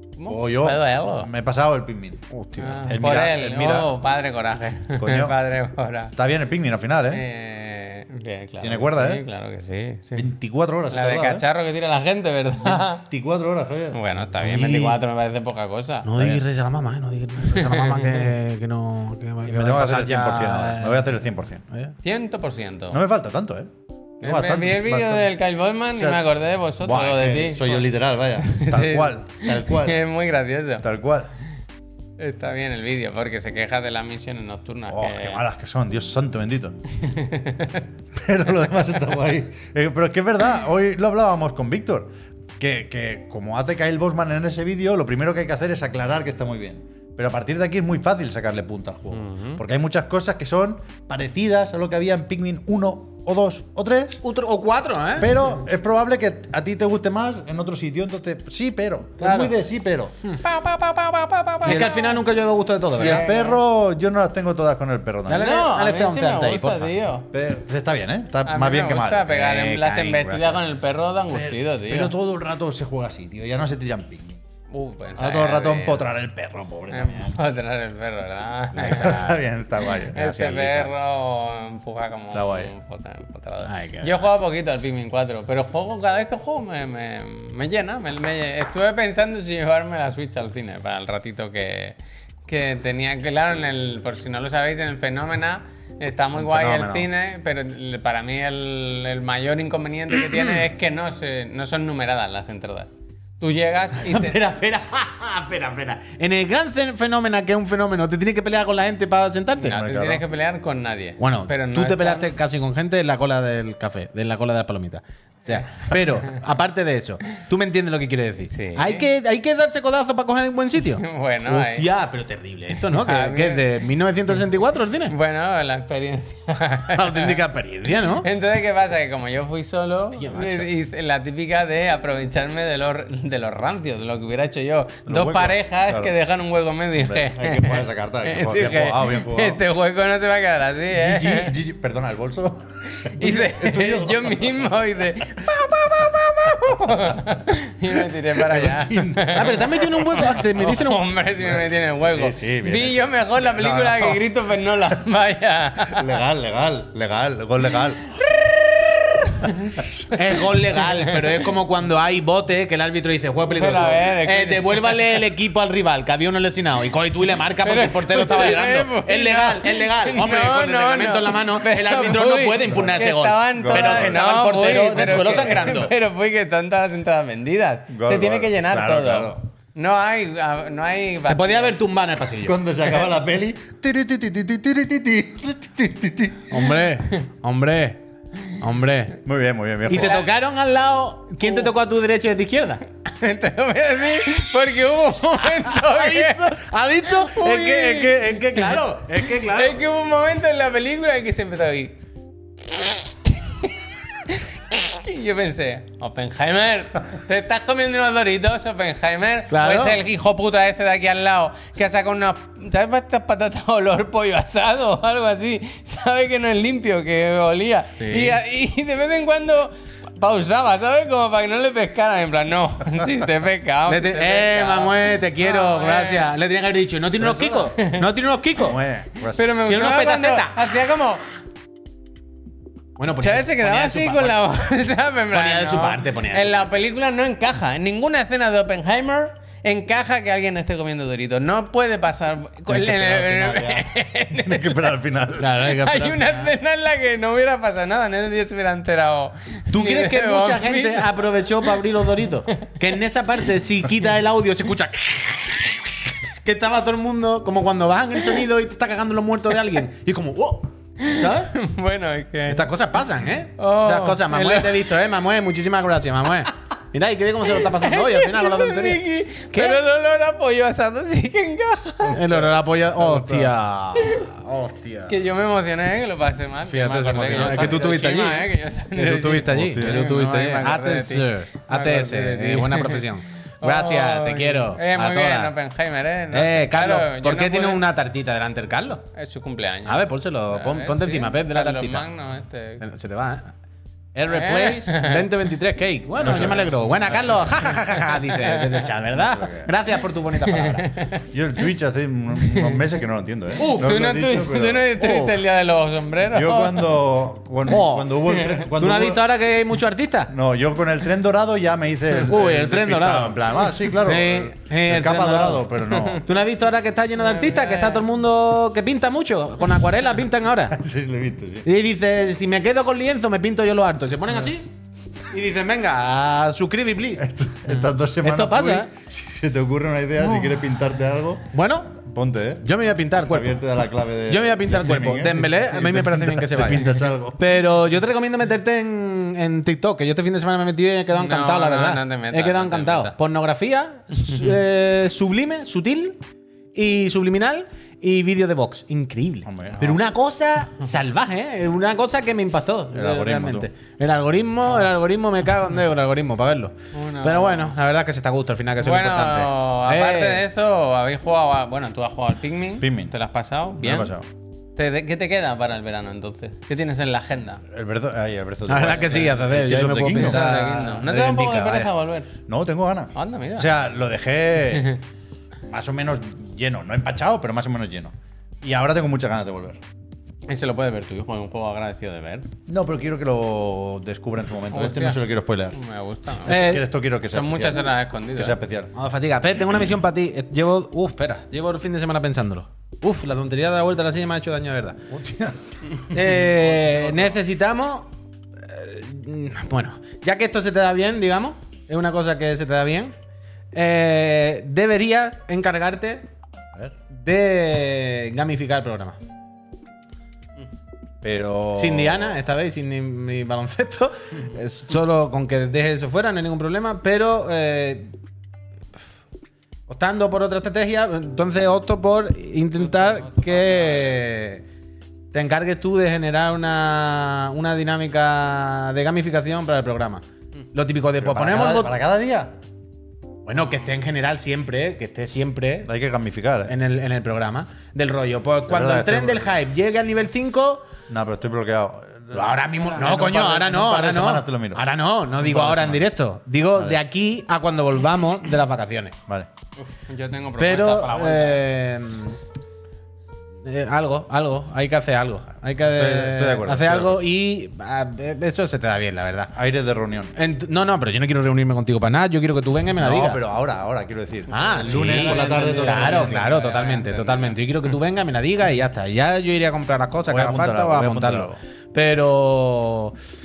¿Cómo? O yo ¿Puedo algo? me he pasado el Pikmin. Ah, El por mira- él, el mira- oh, padre coraje. Coño. padre coraje. Está bien el Pikmin al final, ¿eh? Eh, bien, claro Tiene que cuerda, sí, ¿eh? claro que sí. sí. 24 horas. he La de tardado, ¿eh? cacharro que tira la gente, ¿verdad? 24 horas, Javier. bueno, está bien, Oye. 24 me parece poca cosa. No digas reyes a la mamá, ¿eh? No digas reyes a la mamá que, que no. Que, que Y va me tengo que hacer pasar el 100% ya- ahora. Me voy a hacer el 100%. ¿Eh? 100%. No me falta tanto, ¿eh. Me- Tengo me bastante- vi el vídeo bastante. del Kyle Ballman O sea, y me acordé de vosotros Buah, o es de que ti. Soy yo literal, vaya. Tal Sí. cual, tal cual, Es muy gracioso. tal cual. Está bien el vídeo porque se queja de las misiones nocturnas. Ah, Oh, que- qué malas que son, Dios santo bendito. Pero lo demás está guay. Eh, pero es que es verdad, hoy lo hablábamos con Víctor, que, que como hace Kyle Bosman en ese vídeo, lo primero que hay que hacer es aclarar que está muy bien. Pero a partir de aquí es muy fácil sacarle punta al juego. Porque hay muchas cosas que son parecidas a lo que había en Pikmin 1 o 2 o 3. Otro- o cuatro, ¿eh? Pero es probable que a ti te guste más en otro sitio, entonces sí, pero. Claro. Es muy de sí, pero. Pa, pa, pa, pa, pa, pa, pa, pa. es que al final nunca yo me gusto de todo, Y ¿verdad? el perro, yo no las tengo todas con el perro también. Dale, No, dale a mí fea un sí me cente ahí, gusta, porfa. tío. Pero está bien, ¿eh? Está A mí más bien me que mal. gusta pegar en Eh, las Caín, embestidas gracias. con el perro dan gustido, tío. Pero todo el rato se juega así, tío. Ya no se tiran picnic. Uh, pues, Ahora todo el rato eh, empotrar el perro, pobre también. Empotrar el perro, ¿verdad? está bien, está guay. Este Gracias, Lisa. perro empuja como Está guay. un pota- empotrador. Ay, qué Yo he jugado poquito al Pikmin 4, pero juego cada vez que juego me, me- me llena. me- me- estuve pensando si llevarme la Switch al cine para el ratito que, que tenía. Claro, en el, por si no lo sabéis, en el Fenómena está muy En guay Fenómeno. el cine, pero el- para mí el, el mayor inconveniente que tiene es que no, se, no son numeradas las entradas. Tú llegas y te, Espera, espera, espera, espera. En el gran fen- fenómeno, que es un fenómeno, ¿te tienes que pelear con la gente para sentarte? no, te claro. tienes que pelear con nadie. Bueno, Pero no tú te está- peleaste casi con gente en la cola del café, en la cola de las palomitas. O sea, pero, aparte de eso, tú me entiendes lo que quiero decir. Sí. Hay, que, hay que darse codazo para coger el buen sitio. Bueno, ahí. Hostia, pero terrible eh. Ah, esto, ¿no? A Que, mí que es me- de 1964 el cine. Bueno, la experiencia. Auténtica experiencia, ¿no? Entonces, ¿qué pasa? Que como yo fui solo, Tío, macho. hice la típica de aprovecharme de los, de los rancios, de lo que hubiera hecho yo. Los Dos huecos, parejas claro. que dejan un hueco en medio. y Hombre, dije, hay que jugar esa carta, hay que jugar, bien dije, jugado, bien jugado. Este hueco no se va a quedar así, ¿eh? GG, GG, perdona, el bolso. Hice, ¿Es tuyo? yo mismo hice. "Pau, pau, pau, pau, pau". y me tiré para allá. Chin. Ah, pero te has metido en un hueco. Ah, Te metiste en un Hombre, si me metí en el hueco. Sí, sí, bien Vi hecho. yo mejor la No, película no. que Christopher Nolan. Vaya. Legal, legal, legal, gol legal. Es gol legal, pero es como cuando hay bote que el árbitro dice, juega peligroso. Pero a ver, Eh, coño. devuélvale el equipo al rival, que había uno lesionado. Y coge tú y le marca porque Pero, el portero estaba pues, llorando. pues, Es legal, no. es legal. Hombre, No, con el no, reglamento no. en la mano, el Pero árbitro no fui, puede impugnar que ese gol. estaban Pero todas- estaba no, el fui, portero en el pero suelo que- sangrando. Pero fui que están todas las entradas vendidas. Gol, Se tiene gol. que llenar Claro, todo. claro. No hay. ah, No hay Te podía haber tumbado en el pasillo. Cuando se acaba la peli. tiri, tiri, tiri, tiri, tiri, tiri, tiri. Hombre, hombre, hombre. Muy bien, muy bien, bien. Y te jugado. tocaron al lado. ¿Quién te tocó a tu derecha y a tu izquierda? Te lo voy a decir porque hubo un momento. ¿Ha visto? que- ¿Ha visto? Es Uy. que, es que, es que, claro, es que, claro. Es que hubo un momento en la película en que se empezó a oír. Y yo pensé, Oppenheimer, ¿te estás comiendo unos doritos, Oppenheimer? Claro. ¿O es el hijo puta este de aquí al lado que ha sacado unas. ¿Sabes estas patatas olor pollo asado o algo así? Sabe que no es limpio, que olía. Y, y de vez en cuando pausaba, ¿sabes? Como para que no le pescaran. En plan, no, si te pesca. Le hombre, te- si te eh, pesca. Mamué, te quiero, Mamué. gracias. Le tenían que haber dicho, no tiene unos kikos, no tiene unos kikos. Hombre, pues, Pero me Quiero una gustaba cuando petaceta. hacía como. Bueno, ponía- Chávez se quedaba ponía de su así pa- con la bolsa. en plan, Ponía de su no. parte, ponía de su En la película no encaja. En ninguna escena de Oppenheimer encaja que alguien esté comiendo doritos. No puede pasar. Con- Tienes que en esperar el- al final, Tienes que esperar al final. Claro, hay que hay esperar. una escena en la que no hubiera pasado nada. Nadie se hubiera enterado. ¿Tú ni crees de que vómito. mucha gente aprovechó para abrir los doritos? Que en esa parte, si quita el audio, se escucha. Que estaba todo el mundo, como cuando bajan el sonido y te está cagando los muertos de alguien. Y como, wow, ¿sabes? bueno, es que. Estas cosas pasan, ¿eh? Oh, Esas cosas, Mamué, el- te he visto, ¿eh? Mamué, muchísimas gracias, Mamué. Mirá, y qué cómo se lo está pasando hoy al final con la tontería. Nicky, ¿Qué? Pero el olor a pollo asado sí que encaja. El olor a pollo. Hostia. Hostia. Que yo me emocioné, que lo pasé mal. que Fíjate, me se acordé emocionó. yo Es que tú estaba en estuviste allí. Hiroshima, eh, que yo Es estaba en que tú estuviste allí. Hiroshima. que tú estuviste Ahí me allí. acordé de ti. ATS. Me acordé ATS. de ti. eh, Buena profesión. Gracias, te Ay. quiero. Eh, muy a bien, todas. Oppenheimer, eh. No, Eh, claro, Carlos, yo ¿por no qué pude- tienes una tartita delante del Carlos? Es su cumpleaños. A ver, pónselo, A pon- ver, ponte encima, Pep, de la Carlos tartita. Magno, este. Se, se te va, ¿eh? R-Place 2023 Cake. Bueno, yo me alegro. Buena, Carlos. Ja, ja, ja, ja, ja, dice desde el chat, No sé lo ¿verdad? que- Gracias por tu bonita palabra. Yo el Twitch hace un- unos meses que no lo entiendo, ¿eh? Uf, tú No os lo no he dicho, estuviste pero- tú no estuviste Uf. el día de los sombreros. Yo cuando, cuando, Oh. cuando hubo el tren. ¿Tú Cuando no has hubo- visto ahora que hay muchos artistas? No, yo con el tren dorado ya me hice el. Uy, el tren despistado, dorado. En plan, ah, sí, claro. Eh, el, eh, el capa tren dorado. dorado, pero no. ¿Tú no has visto ahora que está lleno de artistas? Que está todo el mundo que pinta mucho. Con acuarela pintan ahora. sí, lo he visto, sí. Y dice, si me quedo con lienzo, me pinto yo los hartos. Se ponen así y dicen, venga, a- suscribe, please. Estas dos semanas. Esto pasa, ¿eh? uy, si se te ocurre una idea, si quieres pintarte algo, Bueno, ponte, ¿eh? yo me voy a pintar Javier cuerpo. te da la clave de. Yo me voy a pintar de cuerpo. timing, ¿eh? Dembélé, a mí Te me parece bien pintas- que se te vaya. pintas algo. Pero yo te recomiendo meterte en, en TikTok, que yo este fin de semana me he metido y he quedado No, encantado, la no, verdad. no te metas, he quedado no te encantado. metas. Pornografía su- eh, sublime, sutil y subliminal y vídeo de box. Increíble. Hombre, no. Pero una cosa salvaje, ¿eh? Una cosa que me impactó. El algoritmo, realmente. El algoritmo, el algoritmo me cago en Dios, el algoritmo, para verlo. Una- Pero bueno, la verdad es que se está a gusto al final, que eso bueno, es lo importante. aparte Eh, de eso, habéis jugado. a- bueno, tú has jugado al Pikmin. Pikmin. ¿Te lo has pasado? Me lo Bien. he pasado. ¿Te- de- ¿Qué te queda para el verano entonces? ¿Qué tienes en la agenda? El brezo, ay, Eh, el brezo La verdad que sí, Azazel, yo Tears me of the puedo Kingdom. pintar. Ah, ¿No te da un poco de pereza volver? No, tengo ganas. Anda, mira. O sea, lo dejé más o menos lleno. No empachado, pero más o menos lleno. Y ahora tengo muchas ganas de volver. Y se lo puede ver tu hijo, es un juego agradecido de ver. No, pero quiero que lo descubra en su momento. Este Hostia. no se lo quiero spoilear. Me gusta. ¿no? Eh, Esto quiero que sea Son muchas especial. horas escondidas. Que sea especial. No, fatiga. Pep, tengo una misión para ti. Eh, Llevo. Uf, espera. Llevo el fin de semana pensándolo. Uf, la tontería de la vuelta a la silla me ha hecho daño de verdad. Hostia. Eh, necesitamos. eh, mm, bueno, ya que esto se te da bien, digamos, es una cosa que se te da bien. eh, deberías encargarte A ver. de gamificar el programa. Pero. Sin Diana, esta vez, sin ni- mi baloncesto. Es solo con que deje eso fuera, no hay ningún problema. Pero eh, optando por otra estrategia, entonces opto por Opto- intentar opto que te encargues tú de generar una, una dinámica de gamificación para el programa. Lo típico de pero pues para, ponemos. cada, bot- para cada día. Bueno, que esté en general siempre, eh, que esté siempre Hay que gamificar. eh. en el, en el programa. Del rollo. Pues cuando verdad, el tren estoy- del hype llegue al nivel 5, No, pero estoy bloqueado. pero Ahora mismo. en No, un coño, par de- ahora en un no, par de ahora semanas no. te lo miro. Ahora no, no digo par de ahora en semanas. directo. Digo Vale. de aquí a cuando volvamos de las vacaciones. Vale. Uf, yo tengo propuestas Pero. para la vuelta. eh, eh, algo, algo, hay que hacer algo. Hay que Estoy- estoy de acuerdo, hacer estoy de algo y ah, de- de eso se te da bien, la verdad. Aires de reunión. Ent- no, no, pero yo no quiero reunirme contigo para nada. Yo quiero que tú vengas y me la No, digas. pero ahora, ahora, quiero decir. Ah, El lunes sí, por la tarde. todo Claro, el mundo. claro, totalmente, totalmente. Yo quiero que tú vengas, me la digas y ya está. Ya yo iré a comprar las cosas Voy que a haga apuntar falta o algo, a voy a apuntar apuntarlo. Pero